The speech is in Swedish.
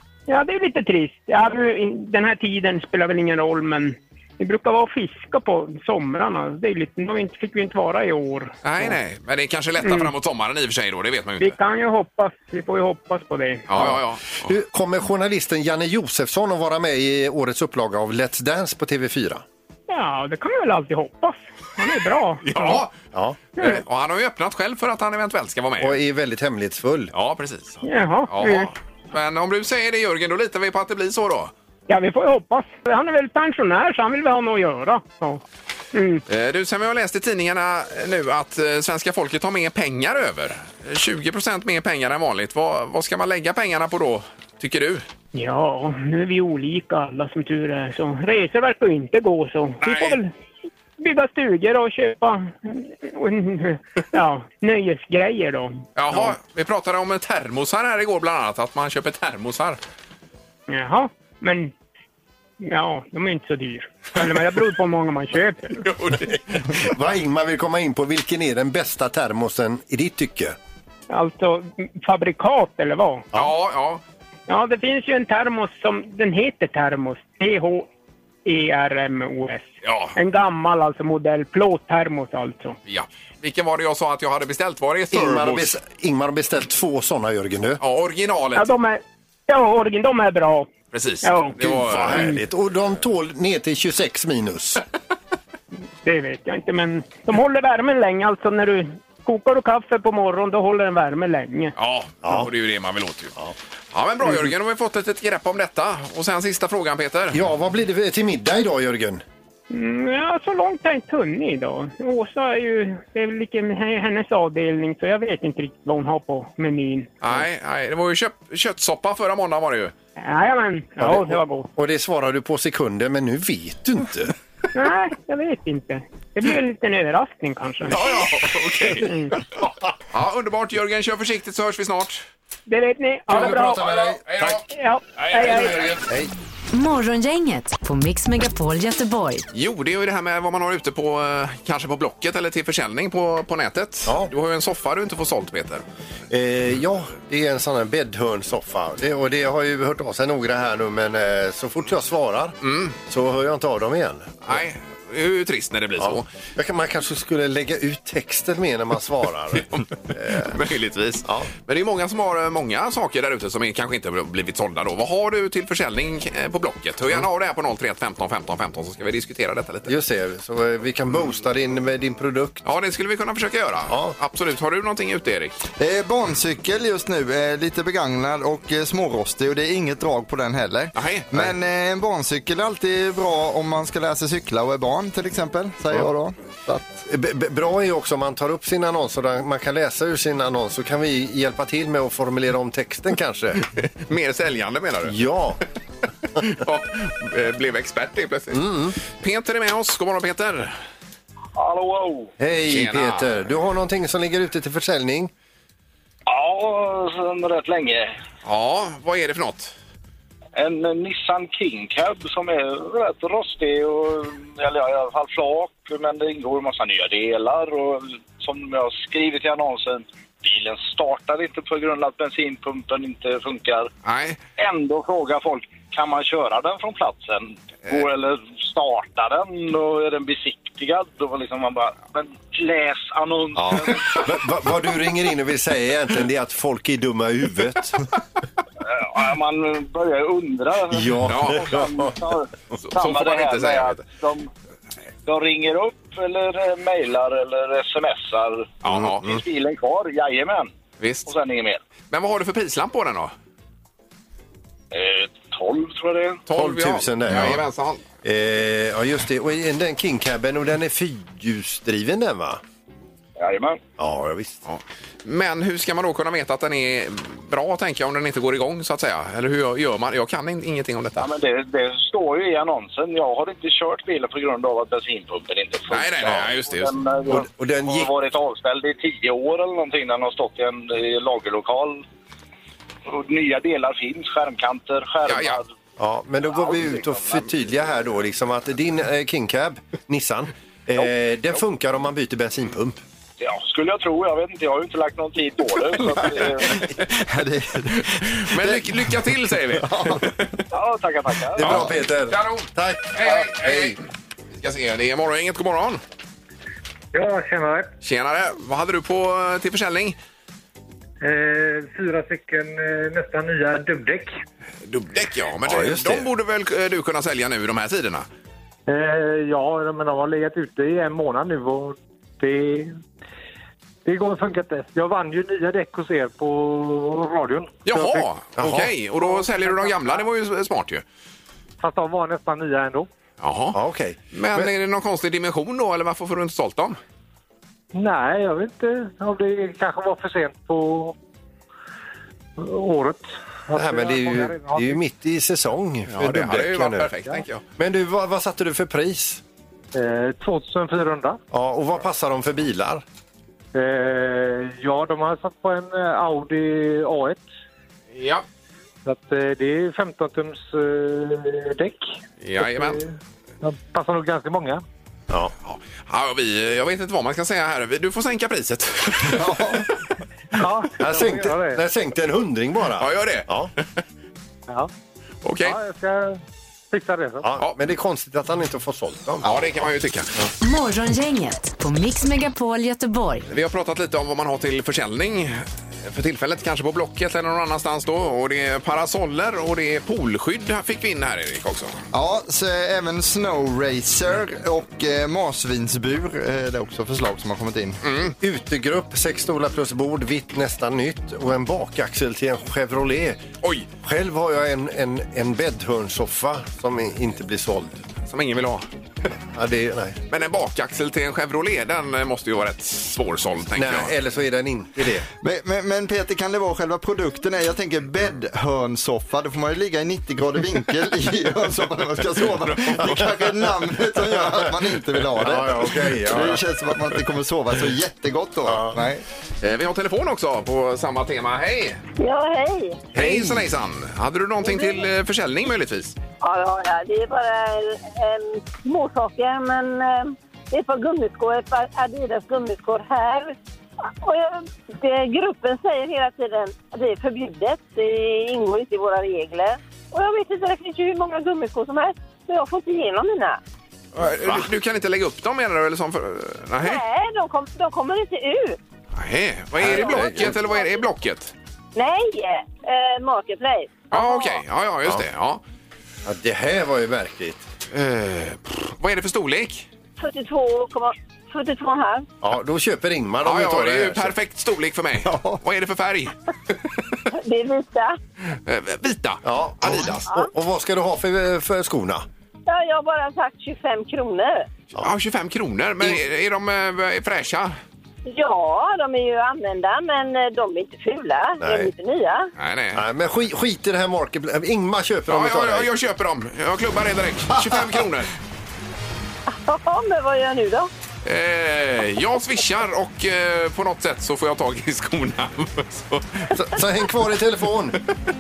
Ja, det är lite trist. Ja, nu, den här tiden spelar väl ingen roll, men vi brukar vara och fiska på somrarna. Det är lite, då fick vi inte vara i år. Nej, nej. Men det är kanske lättar framåt sommaren i och för sig då. Det vet man ju Vi inte. Ja, kan ju hoppas, vi får ju hoppas på det. ja, ja. Du, kommer journalisten Janne Josefsson att vara med i årets upplaga av Let's Dance på TV4? Ja, det kan vi väl alltid hoppas. Han är bra. Ja, Ja. Eh, och han har ju öppnat själv för att han eventuellt ska vara med. Och är väldigt hemlighetsfull. Ja, precis. Jaha. Mm. Ja. Men om du säger det, Jörgen, då litar vi på att det blir så då. Ja, vi får ju hoppas. Han är väl pensionär så han vill väl ha något att göra. Ja. Mm. Eh, Du, sen har jag läst i tidningarna nu att eh, svenska folket har mer pengar över. Eh, 20 procent mer pengar än vanligt. Vad, vad ska man lägga pengarna på då, tycker du? ja, nu är vi olika alla som tur är. Så resor verkar ju inte gå så. Vi Nej. får väl bygga stugor och köpa mm, ja, nöjesgrejer då. Jaha, vi pratade om en termosar här igår bland annat, att man köper termosar. Jaha, men ja, de är inte så dyra. Eller men det beror på hur många man köper. Vad Ingmar vill komma in på, vilken är den bästa termosen i ditt tycke? Alltså fabrikat eller vad? Ja, ja. Ja, det finns ju en termos som den heter termos. E T-H-E-R-M-O-S. Ja, En gammal alltså modell, plåttermos alltså. ja. Vilken var det jag sa att jag hade beställt? Var det Ingmar har, Turbos? bes- Ingmar har beställt två sådana, Jörgen. Du. Ja, originalet. Ja, de är, ja, origin, de är bra. Precis. Ja. det var, Vad härligt. Och de tål ner till 26 minus. Det vet jag inte, men de håller värmen länge. Alltså när du kokar du kaffe på morgonen, då håller den värmen länge. Ja, och det är ju det man vill åt ju. Ja. men bra Jörgen, då har vi fått ett, ett grepp om detta. Och sen sista frågan Peter. Ja, vad blir det för- till middag idag, Jörgen? Mm, ja, så långt har jag inte hunnit idag. Åsa är ju, det är väl lika med hennes avdelning, så jag vet inte riktigt vad hon har på menyn. Nej, nej, det var ju köp, köttsoppa förra måndagen var det ju. Jajamän, ja det var gott. Och det svarar du på sekunder, men nu vet du inte. Nej, jag vet inte. Det blir en liten överraskning kanske. Ja, ja, okej. Ja, underbart Jörgen, kör försiktigt så hörs vi snart. Det vet ni. Ha det bra. Tack. Ja, hej, hej. Morgongänget på Mix Megapol Göteborg. Jo, det är ju det här med vad man har ute på, eh, kanske på Blocket eller till försäljning på, på nätet. Ja. Du har ju en soffa du inte får sålt Peter. Eh, ja, det är en sån här bäddhörnsoffa. Det, och det har ju hört av sig några här nu men eh, så fort jag svarar Mm. så hör jag inte av dem igen. Nej, det är ju trist när det blir Ja. Jag kan, man kanske skulle lägga ut texten mer när man svarar. så. Eh, Möjligtvis. Men det är många som har eh, många saker där ute som är, kanske inte har blivit sålda då. Vad har du till försäljning eh, på Blocket? Hör gärna av det här på 031 15 15 15 så ska vi diskutera detta lite. Just det, så eh, vi kan boosta din, med din produkt. Ja, det skulle vi kunna försöka göra. Absolut. Har du någonting ute, Erik? Eh, barncykel just nu, eh, lite begagnad och eh, smårostig och det är inget drag på den heller. Nej, nej. Men eh, en barncykel är alltid bra om man ska lära sig cykla och är barn till exempel, säger jag då. Så att, B- b- bra är ju också om man tar upp sin annons och där man kan läsa ur sin annons så kan vi hjälpa till med att formulera om texten kanske. Mer säljande menar du? Ja, Ja, eh, blev expert det plötsligt. Peter är med oss. God morgon Peter! Hallå! hej Tjena. Peter. Du har någonting som ligger ute till försäljning. Ja, sedan rätt länge. Ja, vad är det för något? En Nissan King Cab som är rätt rostig och, eller ja, i alla fall flak, men det ingår en massa nya delar och som jag har skrivit i annonsen, bilen startar inte på grund av att bensinpumpen inte funkar. Nej, Ändå frågar folk, kan man köra den från platsen? Och, eller starta den och är den besiktigad? Då liksom man bara, men läs annonsen. Va- va- vad du ringer in och vill säga egentligen det är att folk är dumma i huvudet. Ja, man börjar ju undra. Ja. Och sen, så, så samma får man det här inte med säga, att vet De, de ringer upp eller eh, mejlar eller smsar. Jaha. Finns bilen kvar? Jajamän. visst. Och sen inget mer. Men vad har du för prislapp på den då? Eh, 12 tror jag det är. 12 000 ja. där, ja. Jajamensan. Eh, ja just det, och i den King Caben och den är fyrhjulsdriven den va? Jajamän. Ja, visst. Ja. Men hur ska man då kunna veta att den är bra, tänker jag, om den inte går igång så att säga? Eller hur gör man? Jag kan in- ingenting om detta. Ja, men det, det står ju i annonsen. Jag har inte kört bilen på grund av att bensinpumpen inte funkar. Nej, nej, nej, just det, just Och den, eh, Och- och den gick- har varit avställd i 10 år eller någonting. Den har stått i en eh, lagerlokal. Och nya delar finns. Skärmkanter, skärmar. Ja, ja. Ja, men då går vi ut och förtydligar här då liksom att din eh, King Cab, Nissan, eh, den funkar om man byter bensinpump. Ja, skulle jag tro. Jag vet inte, jag har ju inte lagt någon tid på det. Så att, eh, ja, det, Men lyck, lycka till säger vi! ja, tackar, tackar. Det är bra Peter. Kanon. Tack. Hej, hej, hej! Vi ska se, det är Morgongänget. God morgon! Ja, tjenare. Tjenare! Vad hade du på till försäljning? Eh, fyra stycken eh, nästan nya dubbdäck. Dubbdäck ja, men Ja, de- just de det. borde väl eh, du kunna sälja nu i de här tiderna? Eh, ja, men de har legat ute i en månad nu och det, det går funkar inte. Jag vann ju nya däck hos er på radion. Så jag Jaha, fick- okej. Och då säljer du de gamla, det var ju eh, smart ju. Fast de var nästan nya ändå. Jaha. Ja, okej. Men, är det någon konstig dimension då, eller varför får du inte sålt dem? Nej, jag vet inte om det kanske var för sent på året. Alltså, Det här, men det är ju, det är ju mitt i säsong för Ja, det hade ju dubbdäcken varit nu. perfekt, tänker jag. Men du, vad, vad satte du för pris? Eh, 2400. Ja, och vad passar de för bilar? Eh, ja, de har satt på en eh, Audi A1. Ja. Så att, eh, det är 15-tums eh, däck. Jajamän. De passar nog ganska många. Ja. Ja, vi, jag vet inte vad man ska säga här. Du får sänka priset. Ja, Jag sänkte, jag sänkte en hundring bara. Ja, gör det. Ja. Ja. Okej. ja, jag ska fixa det. Så. Ja, men det är konstigt att han inte får sålt dem. Ja, det kan man ju tycka. Morgongänget på Mix Megapol Göteborg. Vi har pratat lite om vad man har till försäljning för tillfället, kanske på Blocket eller någon annanstans då. Och det är parasoller och det är polskydd fick vi in här, Erik, också. ja, så eh, även Snow Racer och eh, marsvinsbur, eh, det är också förslag som har kommit in. Mm. Utegrupp, sex stolar plus bord, vitt nästan nytt och en bakaxel till en Chevrolet. Oj, Själv har jag en, en, en bäddhörnsoffa som i- inte blir såld. som ingen vill ha. Ja, det, nej. Men en bakaxel till en Chevrolet, den måste ju vara rätt svårsåld, tänker nej, eller så är den inte det. Men, men, men Peter, kan det vara själva produkten? är? Jag tänker bäddhörnsoffa, då får man ju ligga i 90 grader vinkel i hörnsoffan när man ska sova. Det kanske är namnet som gör att man inte vill ha det. Ja, ja, okej, ja, ja. Det känns som att man inte kommer sova så jättegott då. Nej. jag. Eh, Vi har telefon också på samma tema. Hej! Ja, hej! Hejsan hejsan! Hade du någonting till eh, försäljning möjligtvis? Ja, det har jag. Det är bara eh, småsaker, men eh, det är ett par gummiskor, ett par Adidas gummiskor här. Och jag, det, gruppen säger hela tiden att det är förbjudet, det ingår inte i våra regler. Och jag vet inte, det finns ju hur många gummiskor som helst, men jag får inte igenom mina. Du, du kan inte lägga upp dem menar du? Eller som för... Nej. Nej, de, kom, de kommer inte ut. Nej. Vad är det i blocket? Eller vad är det i blocket? Nej, eh, Marketplace. Ja, okej. Ja, ja, just det. Ja. Ja, det här var ju verkligt. Eh, pff, vad är det för storlek? 42,5. 42,5. Ja, då köper Ingmar om Ja, vi ja, tar det är ju här. perfekt storlek för mig. Vad är det för färg? Det är vita. Eh, Vita. Ja, och- Adidas. Och, och vad ska du ha för, för skorna? Ja, jag har bara sagt 25 kronor. Ja, 25 kronor. Men är, är de eh, fräscha? Ja, de är ju använda, men eh, de är inte fula. De Nej. är inte nya. Nej, nej. Nej, men skit, skit i det här market. Ingmar köper dem Ja, och tar ja, det. ja, jag köper dem. Jag klubbar det direkt. 25 kronor. Jaha, men vad gör jag nu då? Eh, jag swishar och eh, på något sätt så får jag tag i skorna. Så, Så, så häng kvar i telefon.